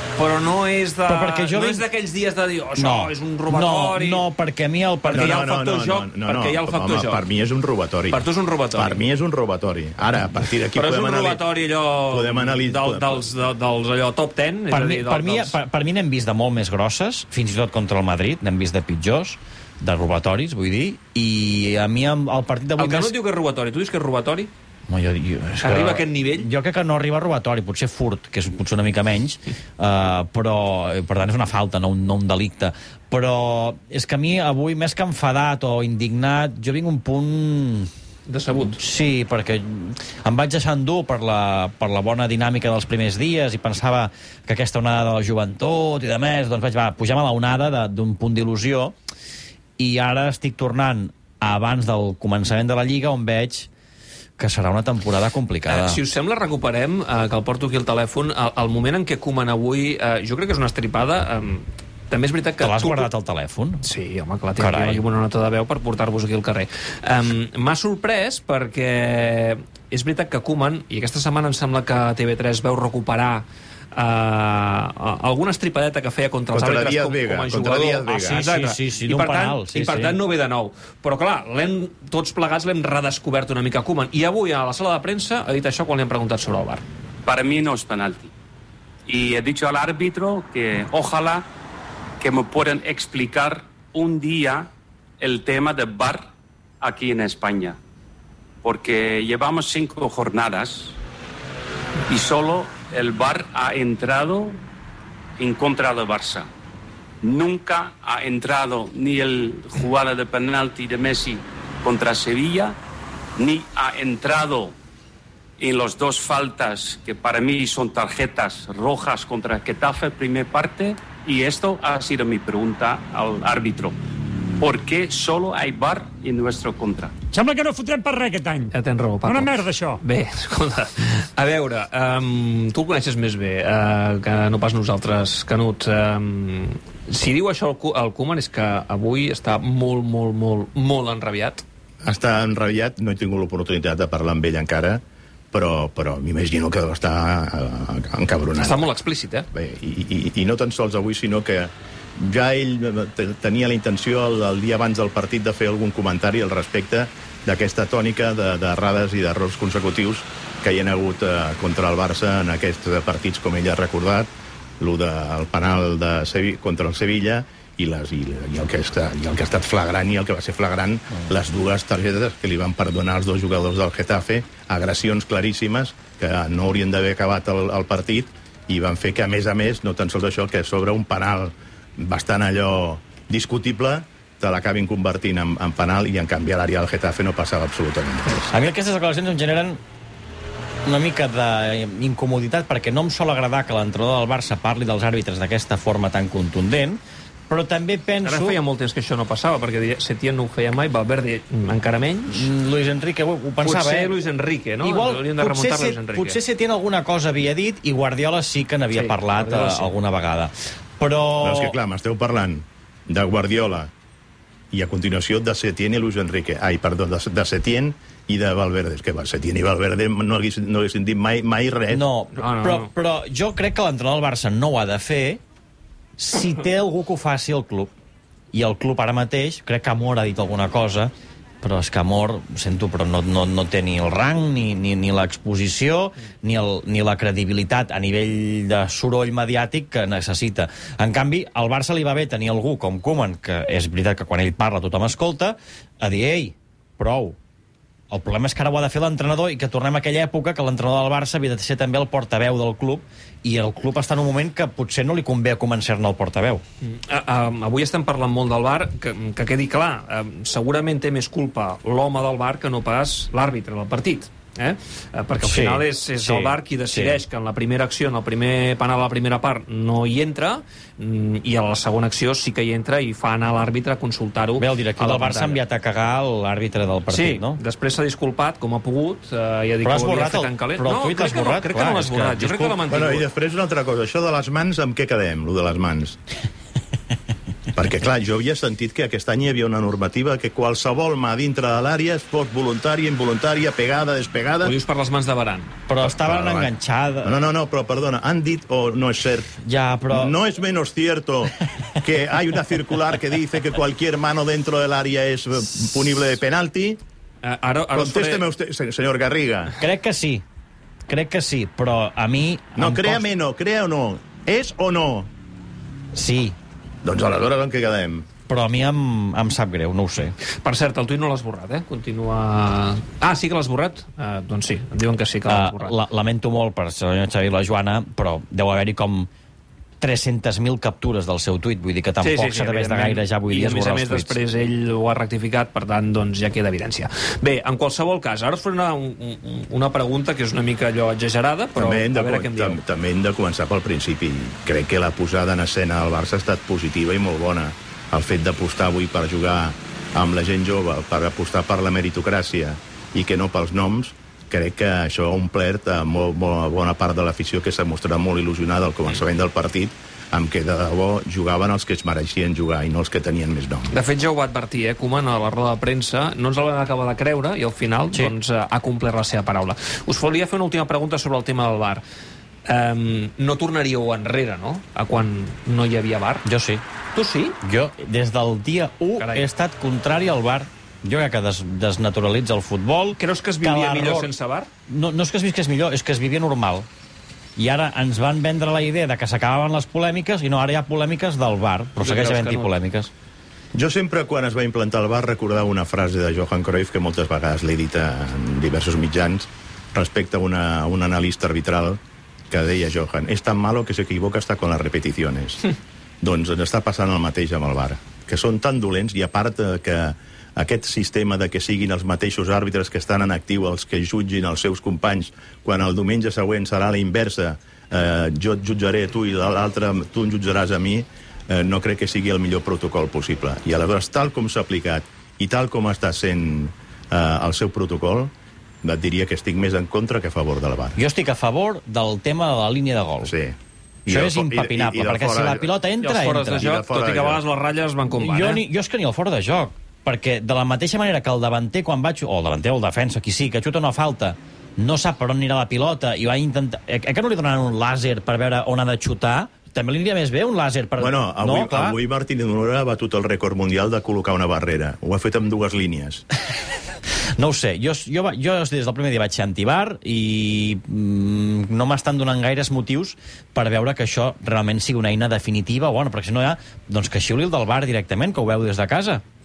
però no és de... Però perquè jo no vinc- és d'aquells dies de dir, oh, això no, és un robatori... No, no, perquè a mi el Perquè partit... hi ha el factor joc, perquè hi ha el factor home, joc. Per mi és un robatori. Per tu és un robatori. Per mi és un robatori. Ara, a partir d'aquí però és un podem analitzar- robatori allò Podem analitzar... del, dels, de, dels allò top 10 és per, a mi, dir, doncs- del, per, mi, dels... per, per mi n'hem vist de molt més grosses, fins i tot contra el Madrid, n'hem vist de pitjors, de robatoris, vull dir, i a mi el, el partit d'avui... el que no m'és- et diu que és robatori, tu dius que és robatori? No, jo, jo, és que- Arriba a aquest nivell? Jo crec que no arriba a robatori, potser furt, que és potser una mica menys, uh, però, eh, per tant, és una falta, no un, no un delicte. Però és que a mi avui, més que enfadat o indignat, jo vinc un punt... Decebut. Sí, perquè em vaig deixar endur per la, per la bona dinàmica dels primers dies i pensava que aquesta onada de la joventut i de més, doncs vaig va, pujar a la onada de- d'un punt d'il·lusió i ara estic tornant a abans del començament de la Lliga on veig que serà una temporada Eh, complicada. Si us sembla, recuperem, eh, que el porto aquí al telèfon, el, el moment en què Koeman avui... Eh, jo crec que és una estripada... Eh, també és veritat que... Te l'has tu- guardat al telèfon? Sí, home, clar, tinc Carai. aquí una nota de veu per portar-vos aquí al carrer. Um, M'ha sorprès perquè és veritat que Koeman, i aquesta setmana em sembla que TV3 veu recuperar Uh, alguna estripadeta que feia contra els Contra la àrbitres Díaz com, Vega, com a contra la jugador. Díaz Vega. Ah, sí, Exacte. sí, sí, sí, I d'un per penal, tant, sí, I per sí. tant no ve de nou. Però clar, l'hem, tots plegats l'hem redescobert una mica Koeman. I avui a la sala de premsa ha dit això quan li han preguntat sobre el bar. Para mí no es penalti. Y he dicho al árbitro que ojalá que me puedan explicar un día el tema de VAR aquí en España. Porque llevamos cinco jornadas y solo el VAR ha entrado en contra de Barça. Nunca ha entrado ni el jugada de penalti de Messi contra Sevilla, ni ha entrado en los dos faltas que para mí son tarjetas rojas contra Getafe, primer parte, y esto ha sido mi pregunta al árbitro. ¿Por qué solo hay bar en nuestro contra? Sembla que no fotrem per res aquest any. Ja tens raó, Paco. Una merda, això. Bé, escolta, a veure, um, tu el coneixes més bé uh, que no pas nosaltres, Canut. Um, si diu això el, Cu- el Koeman és que avui està molt, molt, molt, molt enrabiat. Està enrabiat, no he tingut l'oportunitat de parlar amb ell encara, però, però m'imagino que deu estar eh, encabronat. Està molt explícit, eh? Bé, i, i, i no tan sols avui, sinó que ja ell eh, te- tenia la intenció el, el dia abans del partit de fer algun comentari al respecte d'aquesta tònica de- d'errades de, i d'errors consecutius que hi ha hagut eh, contra el Barça en aquests eh, partits, com ell ha recordat, el del penal de Sevi contra el Sevilla i, les, i, i, el que està, i el que ha estat flagrant i el que va ser flagrant, les dues targetes que li van perdonar els dos jugadors del Getafe, agressions claríssimes que no haurien d'haver acabat el, el partit i van fer que, a més a més, no tan sols això, que sobre un penal bastant allò discutible, te l'acabin convertint en, en penal i en canvi a l'àrea del Getafe no passava absolutament res. A mi aquestes declaracions em generen una mica d'incomoditat perquè no em sol agradar que l'entrenador del Barça parli dels àrbitres d'aquesta forma tan contundent, però també Ara penso... feia molt temps que això no passava, perquè Setién no ho feia mai, Valverde mm, encara menys. Mm, Luis Enrique ho, ho pensava, Potser eh? Luis Enrique, no? Igual, Hauríem de potser, remuntar-lo a se, Luis Enrique. potser Setién alguna cosa havia dit i Guardiola sí que n'havia Sí, parlat Guardiola eh, sí. alguna vegada. Però... Però és que, clar, m'esteu parlant de Guardiola i a continuació de Setién i Luis Enrique. Ai, perdó, de, de Setién i de Valverde. És que va, Setién i Valverde no haguessin, no haguessin dit mai, mai res. No, Ah, No, no, però, no. però jo crec que l'entrenador del Barça no ho ha de fer si té algú que ho faci al club. i el club ara mateix, crec que Amor ha dit alguna cosa, però és que Amor, ho sento, però no, no, no té ni el rang, ni, ni, ni l'exposició, ni, el, ni la credibilitat a nivell de soroll mediàtic que necessita. En canvi, al Barça li va bé tenir algú com Koeman, que és veritat que quan ell parla tothom escolta, a dir, ei, prou, el problema és que ara ho ha de fer l'entrenador i que tornem a aquella època que l'entrenador del Barça havia de ser també el portaveu del club i el club està en un moment que potser no li convé començar-ne el portaveu. Uh, avui estem parlant molt del VAR, que, que quedi clar, um, segurament té més culpa l'home del VAR que no pas l'àrbitre del partit. Eh? Eh, perquè al Sí, final és, és sí, el VAR qui decideix sí. que en la primera acció, en el primer penal de la primera part no hi entra mm, i a la segona acció sí que hi entra i fa anar l'àrbitre a consultar-ho Bé, el a director la del Barça ha pantalla. enviat a cagar l'àrbitre del partit, sí, no? després s'ha disculpat com ha pogut, eh, i ha dit que Però has ho havia borrat fet el- en calent. però el no, tuit crec has que no, borrat, crec que no clar, és l'has que, borrat, jo crec que disculpa. l'ha mantingut. Bueno, i després una altra cosa, això de les mans, amb què quedem, lo de les mans? Perquè, clar, jo havia sentit que aquest any hi havia una normativa que qualsevol mà dintre de l'àrea es fos voluntària, involuntària, pegada, despegada... Ho dius per les mans de Baran. Però estaven Però, enganxades. No, no, no, però perdona, han dit o no és cert Ja, però... No es menos cierto que hay una circular que dice que cualquier mano dentro del área es eh, punible de penalti. Eh, ara, ara us faré- Contésteme usted, se- señor Garriga. Crec que sí. Crec que sí, però a mi... No, em créame, no, crea o no. És o no? Costa... Sí, Doncs aleshores en què quedem? però a mi em, em sap greu, no ho sé. Per cert, el tuit no l'has borrat, eh? Continua... Ah, sí que l'has borrat? Uh, doncs sí, em diuen que sí que l'has Uh, borrat. la, lamento molt per senyor Xavier i la Joana, però deu haver-hi com 300.000 captures del seu tuit, vull dir que tampoc s'ha de de evidentment. gaire ja avui dia I, a més a esborrar més, els tuits. després ell ho ha rectificat, per tant, doncs ja queda evidència. Bé, en qualsevol cas, ara us faré una, un- un- una pregunta que és una mica allò exagerada, però també, hem de, a veure què em tam, diu. també hem de començar pel principi. Crec que la posada en escena del Barça ha estat positiva i molt bona. El fet d'apostar avui per jugar amb la gent jove, per apostar per la meritocràcia i que no pels noms, crec que això ha omplert a molt, molt bona part de l'afició que s'ha mostrat molt il·lusionada al començament del partit amb què de debò jugaven els que es mereixien jugar i no els que tenien més nom. De fet, ja ho va advertir, eh, Koeman, a la roda de premsa. No ens el vam acabar de creure i al final sí. doncs, eh, ha complert la seva paraula. Us volia fer una última pregunta sobre el tema del bar. Um, no tornaríeu enrere, no?, a quan no hi havia bar? Jo sí. Tu sí? Jo, des del dia 1, Carai. Carai. he estat contrari al VAR. Jo crec que des, desnaturalitza el futbol. Creus que es la vivia millor ror- sense bar? No, no és que es visqués millor, és que es vivia normal. I ara ens van vendre la idea de que s'acabaven les polèmiques, i no, ara hi ha polèmiques del VAR, però Jo segueix creus que havent-hi no? no. polèmiques. Jo sempre, quan es va implantar el bar, recordava una frase de Johan Cruyff que moltes vegades l'he dit en diversos mitjans respecte a, una, a un analista arbitral que deia Johan, és tan malo que s'equivoca hasta con las repeticiones. doncs ens està passant el mateix amb el bar, que són tan dolents i a part eh, que aquest sistema de que siguin els mateixos àrbitres que estan en actiu els que jutgin els seus companys quan el diumenge següent serà la inversa eh, jo et jutjaré a tu i l'altre tu em jutjaràs a mi eh, no crec que sigui el millor protocol possible. I aleshores, tal com s'ha aplicat i tal com està sent eh, el seu protocol, et diria que estic més en contra que a favor de la VAR. Jo estic a favor del tema de la línia de gol. Sí. Això del és fo- impepinable, del perquè si fora- la pilota I entra, els fores entra. de I de joc, fora tot i de que a joc. vegades les ratlles van com van, jo, eh? ni, jo és que ni el fora de joc, perquè de la mateixa manera que el davanter, quan va xutar, o el davanter o el defensa, qui sí, que xuta una falta, no sap per on anirà la pilota i va intentar... Eh, eh, que no li donaran un làser per veure on ha de xutar? També li aniria més bé un làser per... Bueno, avui, no, clar. avui Martín Honora ha batut el rècord mundial de col·locar una barrera. Ho ha fet amb dues línies. No ho sé, jo, jo, va- jo des del primer dia vaig ser antibar i mm, no m'estan donant gaires motius per veure que això realment sigui una eina definitiva, bueno, perquè si no hi ha, doncs que xiuli el del bar directament, que ho veu des de casa.